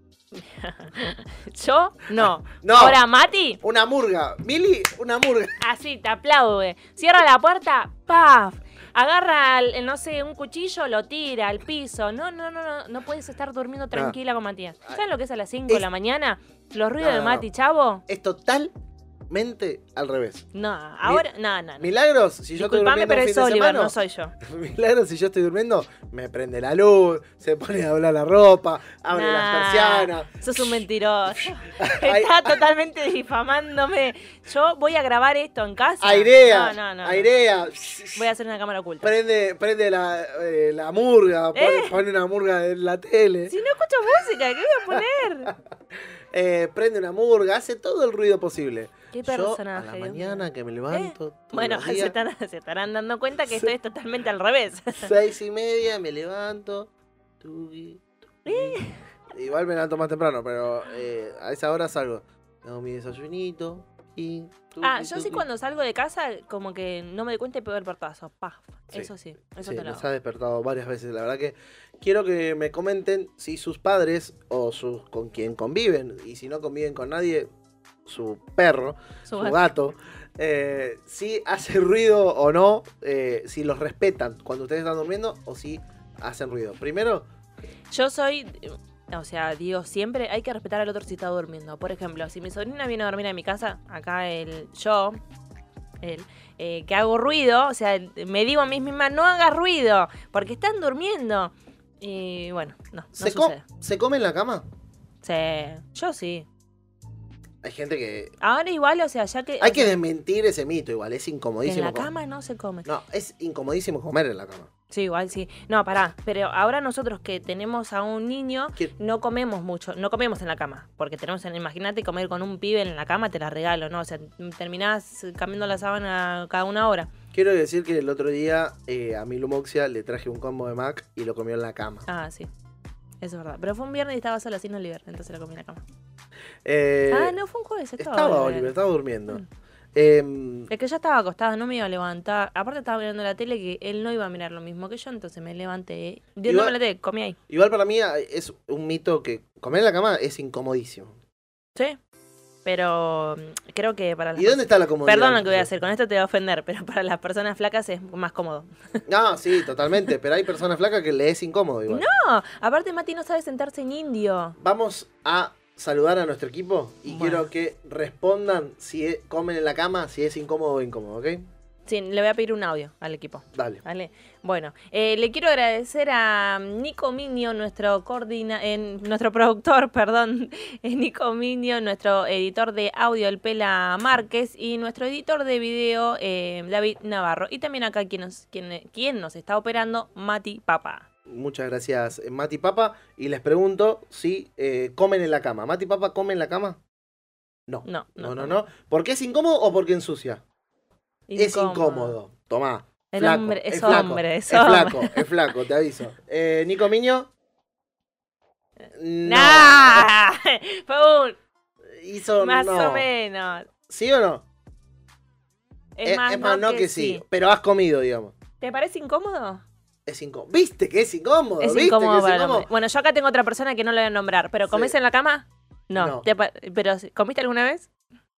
Yo no. No, Ahora, Mati, una murga. Mili, una murga. así te aplaude. Cierra la eh. puerta, ¡paf! agarra, el- no sé, un cuchillo, lo tira al piso. No, no, no, no, no puedes estar durmiendo tranquila con Matías. Ay. ¿Saben lo que es a las 5 de Es- la mañana? Los ruidos No, de no, no. Mati, chavo. Es totalmente al revés. No, ahora, no, no. no. Milagros, si yo estoy Disculpame, durmiendo pero un fin es de Oliver, semana, no soy yo. Milagros, si yo estoy durmiendo, me prende la luz, se pone a doblar la ropa, abre Nah, las persianas. Sos un mentiroso. Ay- Está totalmente difamándome. Yo voy a grabar esto en casa. Airea, No, no, no, no. airea. Voy a hacer una cámara oculta. Prende, prende la, eh, la murga, pone, Eh. pone una murga en la tele. Si no escucho música, ¿qué voy a poner? eh, prende una murga, hace todo el ruido posible. Qué Yo a personaje. la Dios mío. Eh, mañana que me levanto, todos Bueno, los se días, estarán, se estarán dando cuenta que esto es totalmente al revés. seis y media me levanto, tugui, tugui. igual me levanto más temprano, pero eh, a esa hora salgo, hago mi desayunito y... tugui, Ah, yo sí tugui. cuando salgo de casa, como que no me doy cuenta y pego el portazo. Paf. Sí, Eso sí, eso Sí, te lo nos hago. ha despertado varias veces. La verdad que quiero que me comenten si sus padres o sus con quien conviven, y si no conviven con nadie, su perro, su Suba- gato, eh, si hace ruido o no, eh, si los respetan cuando ustedes están durmiendo o si hacen ruido. Primero, Yo soy, eh, o sea, digo siempre, hay que respetar al otro si está durmiendo. Por ejemplo, si mi sobrina viene a dormir a mi casa, acá el yo, el, eh, que hago ruido, o sea, me digo a mí misma, no hagas ruido, porque están durmiendo. Y bueno, no, no ¿se, co- sucede. ¿se come en la cama? Sí, yo sí. Hay gente que... Ahora igual, o sea, ya que... Hay o que sea, desmentir ese mito igual, es que en incomodísimo. la com- cama no se come. No, es incomodísimo comer en la cama. Sí, igual sí. No, pará, pero ahora nosotros que tenemos a un niño, ¿Qué- no comemos mucho, no comemos en la cama, porque tenemos, en- imagínate comer con un pibe en la cama, te la regalo, ¿no? O sea, terminás cambiando la sábana cada una hora. Quiero decir que el otro día eh, a Milumoxia le traje un combo de Mac y lo comió en la cama. Ah, sí. Eso es verdad. Pero fue un viernes y estaba sola sin Oliver, entonces la comí en la cama. Eh, ah, no, fue un jueves, estaba. estaba Oliver, estaba durmiendo. Mm. Em, Es que yo estaba acostada, no me iba a levantar. Aparte estaba mirando la tele que él no iba a mirar lo mismo que yo, entonces me levanté. Dios, no Igual- me levanté, comí ahí. igual para mí ah, es un mito que comer en la cama es incomodísimo. Sí. Pero mm, creo que para las ¿Y dónde está la comodidad? Perdón lo que voy a hacer, con esto te voy a ofender, pero para las personas flacas es más cómodo. No, Ah, sí, totalmente, pero hay personas flacas que le es incómodo igual. No, aparte Mati no sabe sentarse en indio. Vamos a saludar a nuestro equipo y Bueno. quiero que respondan si e- comen en la cama, si es incómodo o incómodo, ¿ok? Sí, le voy a pedir un audio al equipo. Dale. ¿Vale? Bueno, eh, le quiero agradecer a Nico Minio, nuestro coordina, en- nuestro productor, perdón, eh, Nico Minio, nuestro editor de audio, el Pela Márquez, y nuestro editor de video, eh, David Navarro. Y también acá quien nos, quien, quien nos está operando, Mati Papa. Muchas gracias, eh, Mati Papa. Y les pregunto si eh, comen en la cama. ¿Mati Papa come en la cama? No. No, No, no, no. ¿por qué es incómodo o porque ensucia? Es incómodo. Tomá. El flaco, hombre es, flaco, hombre, es, es hombre. flaco, es flaco, te aviso. Eh, Nico Miño. No. Eh, ¡Nah! Fue un Hizo más no. o menos. ¿Sí o no? Es, más, Eh, no que, sí. Pero has comido, digamos. ¿Te parece incómodo? Es incómodo. ¿Viste que es incómodo? Es ¿Viste incómodo que para el hombre. Bueno, yo acá tengo otra persona que no la voy a nombrar, pero ¿comés Sí. en la cama? No. No. ¿Te pa- ¿Pero si- comiste alguna vez? ¿Y